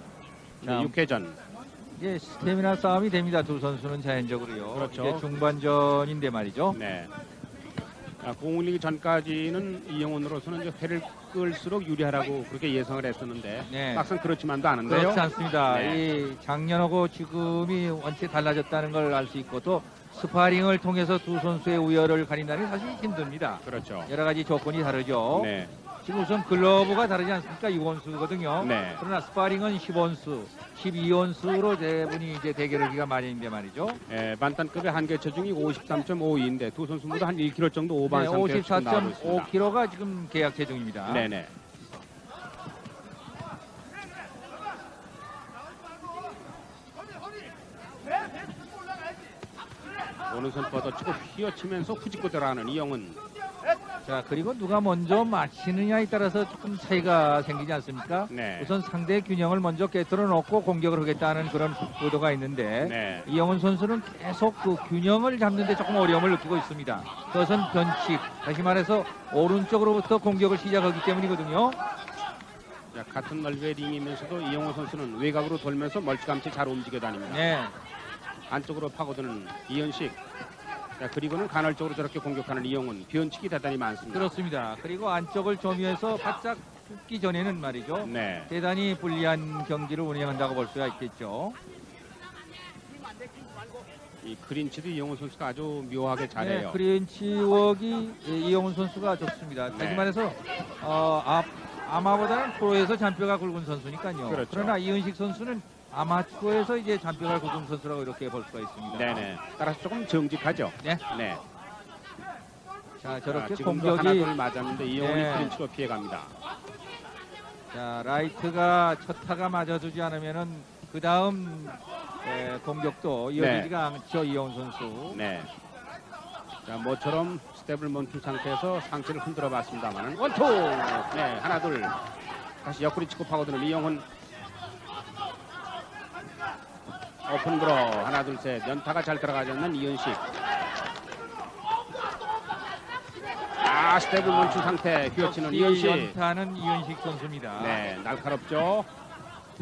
자, 자, 6회전. 이제 스태미나 싸움이 됩니다. 두 선수는 자연적으로요. 그렇죠. 이제 중반전인데 말이죠. 네. 아, 공 올리기 전까지는 이영훈으로서는 이제 회를 끌수록 유리하라고 그렇게 예상을 했었는데 네. 막상 그렇지만도 않은데요. 그렇지 않습니다. 네. 이 작년하고 지금이 원체 달라졌다는 걸 알 수 있고 또 스파링을 통해서 두 선수의 우열을 가린다는 게 사실 힘듭니다. 그렇죠. 여러 가지 조건이 다르죠. 네. 지금 우선 글러브가 다르지 않습니까? 6원수거든요. 네. 그러나 스파링은 10원수, 12원수로 대분이 이제 대결하기가 마련인데 말이죠. 예, 반탄급의 한계 체중이 53.52인데 두 선수 모두 한 1kg 정도 오반 네, 상태에서 지금 나오고 있습니다. 54.5kg가 지금 계약 체중입니다. 네네. 오른손 뻗어치고 휘어치면서 후집고 들어가는 이영은 자, 그리고 누가 먼저 맞히느냐에 따라서 조금 차이가 생기지 않습니까? 네. 우선 상대의 균형을 먼저 깨뜨려 놓고 공격을 하겠다는 그런 의도가 있는데 네. 이영훈 선수는 계속 그 균형을 잡는데 조금 어려움을 느끼고 있습니다. 그것은 변칙, 다시 말해서 오른쪽으로부터 공격을 시작하기 때문이거든요. 자, 같은 넓이의 링이면서도 이영호 선수는 외곽으로 돌면서 멀찌감치 잘 움직여 다닙니다. 네, 안쪽으로 파고드는 이현식. 자, 그리고는 간헐적으로 저렇게 공격하는 이영훈. 변칙이 대단히 많습니다. 그렇습니다. 그리고 안쪽을 점유해서 바짝 붙기 전에는 말이죠. 네. 대단히 불리한 경기를 운영한다고 볼 수가 있겠죠. 이 크린치도 이영훈 선수가 아주 묘하게 잘해요. 네, 크린치웍이 예, 이영훈 선수가 좋습니다. 다시 네. 말해서 어, 아, 아마보다는 프로에서 잔뼈가 굵은 선수니까요. 그렇죠. 그러나 이은식 선수는 아마추어에서 이제 잔뼈가 굵은 선수라고 이렇게 볼 수가 있습니다. 네네. 따라서 조금 정직하죠. 네. 네. 자, 자, 저렇게 지금도 하나 공격이 둘 맞았는데 이영훈이 네. 크린치로 피해갑니다. 자, 라이트가 첫 타가 맞아주지 않으면은 그 다음 공격도 이어지지가 않죠 이영훈 선수. 네. 자, 모처럼 스텝을 멈춘 상태에서 상체를 흔들어 봤습니다만은 원투! 네, 하나 둘. 다시 옆구리 치고 파고드는 이영훈. 오픈 브로 하나 둘 셋. 연타가 잘 들어가지 않는 이현식. 아, 스텝을 멈춘 상태 휘어치는 이현식. 연타는 이은식 선수입니다. 네, 날카롭죠.